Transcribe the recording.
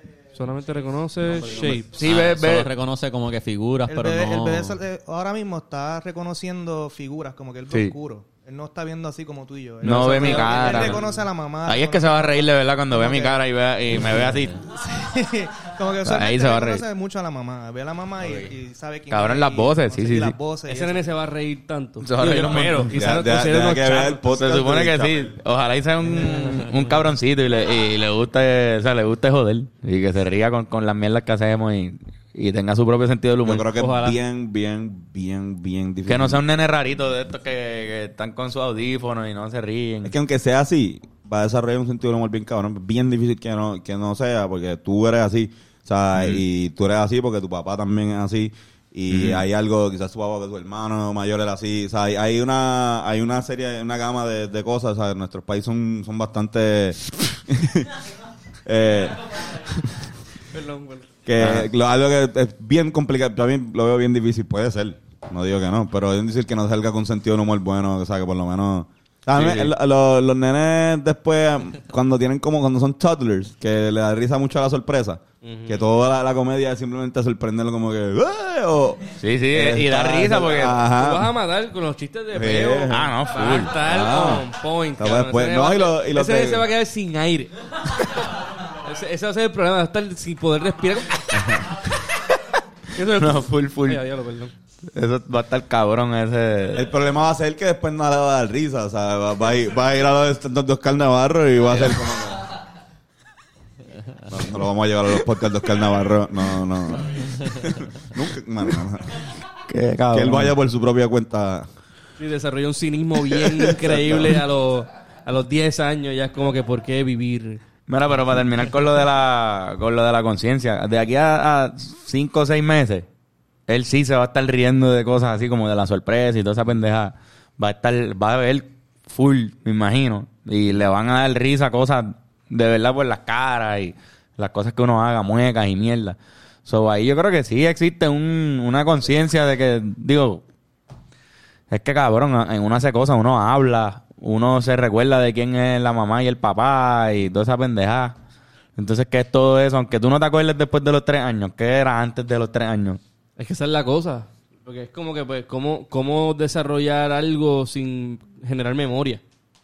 Solamente reconoce shapes. Sí, Ah, ve, solo ve. reconoce como que Ah, figuras, El pero bebé, no... el bebé sal- eh, ahora mismo está reconociendo figuras, como que él ve Sí. oscuro. Él no está viendo así como tú y yo. Él- No él- ve mi él- cara. Él reconoce a la mamá. Ahí es que se va a reír de verdad cuando ve mi Ok. cara y, ve, y me ve así. reconoce- como que Ahí usualmente se va a reconoce reír. mucho a la mamá. Ve a la mamá y, y sabe quién Cabrón, es las y voces, sí, conoce- sí, y sí. Las voces. y Ese eso. nene se va a reír tanto. Se va a reír Digo, yo un montón. espero. Quizás Ya- lo ya- consideren ya unos que vea charros. el podcast Se supone de que Chape. sí. Ojalá y sea un, un cabroncito y le, y le guste, o sea, le guste joder. Y que se ría con, con las mierdas que hacemos y, y tenga su propio sentido del humor. Yo creo que Ojalá. es bien, bien, bien, bien difícil. Que no sea un nene rarito de estos que, que están con su audífono y no se ríen. Es que aunque sea así, va a desarrollar un sentido del humor bien cabrón. Bien difícil que no, que no sea, porque tú eres así. O sea, y tú eres así porque tu papá también es así. Y hay algo, quizás tu papá, que tu hermano mayor era así. O sea, hay, hay una hay una serie, una gama de, de cosas. O sea, nuestros países son, son bastante... eh, que lo, algo que es bien complicado, también lo veo bien difícil, puede ser, no digo que no, pero es bien difícil que no salga con sentido de humor bueno, o sea, que por lo menos... A mí, lo- lo- los nenes después, cuando tienen como, cuando son toddlers, que le da risa mucho a la sorpresa, que toda la, la comedia es simplemente sorprenderlo como que... "¡Eh!", o- Sí, sí, y da Está- risa porque- Ajá. Tú vas a matar con los chistes de Sí. peo. Ah, no, Vas a full. estar Ah. on point. No, cabrón. después- Ese no, va- y lo- y lo ese nene que- se va a quedar sin aire. ese, ese va a ser el problema. Va a estar sin poder respirar. Eso es- No, full, full. Ay, diablo, perdón. Eso va a estar cabrón ese. El problema va a ser que después no le va a dar risa, o sea, va, va a, ir, va a ir a los stand-up de Oscar Navarro y va a ser como... que- No, no lo vamos a llevar a los podcasts de Oscar Navarro, no, no. Nunca, no, no, no. Qué Que él vaya por su propia cuenta. Y desarrolló un cinismo bien increíble a los, a los 10 años. Ya es como que, ¿por qué vivir? Mira, pero para terminar con lo de la con lo de la conciencia, de aquí a, a cinco o seis meses, él sí se va a estar riendo de cosas así como de la sorpresa y toda esa pendeja. Va a estar, va a ver full, me imagino. Y le van a dar risa cosas de verdad por las caras y las cosas que uno haga, muecas y mierda. So, ahí yo creo que sí existe un- una conciencia de que, digo, es que cabrón, a- en uno hace cosas, uno habla, uno se recuerda de quién es la mamá y el papá y toda esa pendejada. Entonces, ¿qué es todo eso? Aunque tú no te acuerdes después de los tres años, ¿qué era antes de los tres años? Es que esa es la cosa. Porque es como que, pues, ¿cómo, cómo desarrollar algo sin generar memoria?